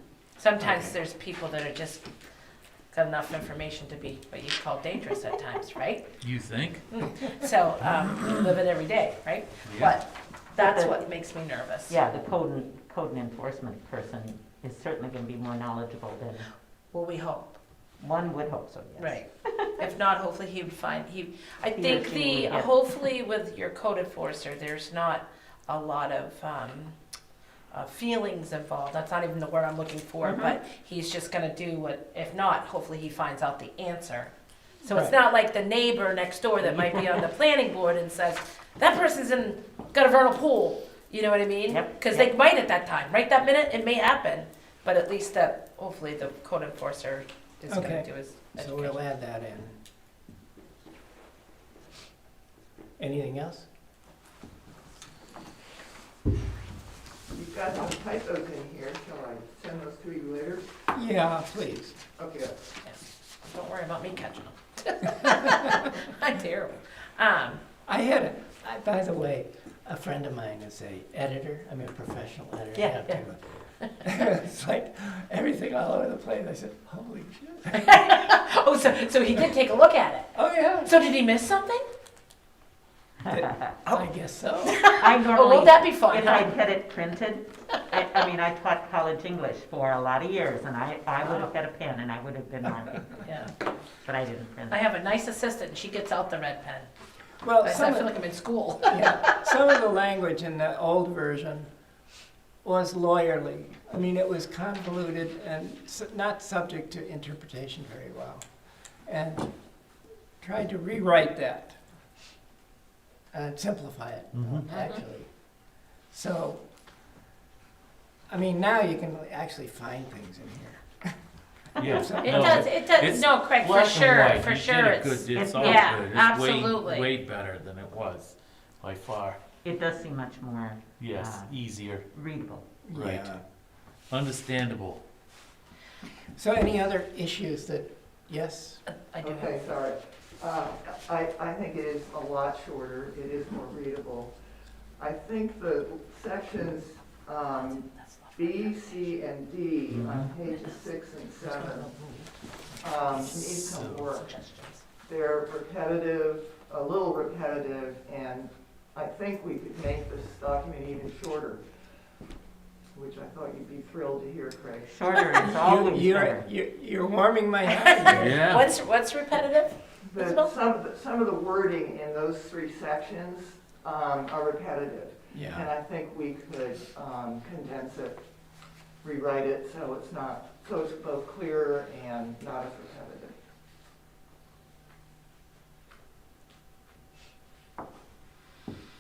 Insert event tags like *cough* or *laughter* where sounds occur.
Sometimes Okay. there's people that are just got enough information to be what you call dangerous at times, right? You think? So, um, you live it every day, right? But that's what makes me nervous. Yeah, the code, en- code and enforcement person is certainly gonna be more knowledgeable than, Well, we hope. one would hope so, yes. Right. If not, hopefully he would find, he, I He or think she the, would, yeah. hopefully with your code enforcer, there's not a lot of, um, uh, feelings involved. That's not even the word I'm looking for, Mhm. but he's just gonna do what, if not, hopefully he finds out the answer. So it's Right. not like the neighbor next door that might be on *laughs* the planning board and says, that person's in, got a vernal pool. You know what I mean? Yep, Cause yep. they might at that time, right that minute, it may happen, but at least that, hopefully the code enforcer is gonna Okay. do his So education. we'll add that in. Anything else? You've got some typos in here, shall I send those to you later? Yeah, please. Okay. Don't worry about me catching them. *laughs* I'm terrible. Um, I had, a- I- by the way, a friend of mine is a editor, I mean, a professional editor. I Yeah, have to, uh, *laughs* It's like, everything all over the place, I said, holy shit, oh, so, so he did take a look at it. oh yeah, So did he miss something? I guess so. I Oh, normally, won't that be fun? if I huh? had it printed, I, I mean, I taught college English for a lot of years, and I, I would have had a pen and I would have been marking, Yeah. but I didn't print I it. have a nice assistant, and she gets out the red pen. Well, I Oh, some feel of, like I'm in school. yeah, some of the language in the old version was lawyerly. I mean, it was convoluted and s- not subject to interpretation very well. And tried to rewrite that and simplify it, um, Mhm. actually. So, I mean, now you can actually find things in here. Yeah. It No, does, it does, it's no, Craig, for black and sure, white. for You sure. did a it's- good- It's it- all yeah, good. It's way- absolutely. Way better than it was, by far. It does seem much more Yes, Ah. easier, readable. Right. Yeah. *laughs* understandable. So any other issues that, yes? I do Okay, have. sorry. Uh, I, I think it is a lot shorter, it is more readable. I think the sections um, B, C, and D on pages six and seven um, need some work. Suggestions. They're repetitive, a little repetitive, and I think we could make this document even shorter, which I thought you'd be thrilled to hear, Craig. Shorter *laughs* is You- always You're, better. you're you're warming my *laughs* heart here. Yeah. What's, what's repetitive? The, Isabel? some, of the- some of the wording in those three sections um, are repetitive, and Yeah, I think we could um, condense it, rewrite it, so it's not, so it's both clearer and not as repetitive.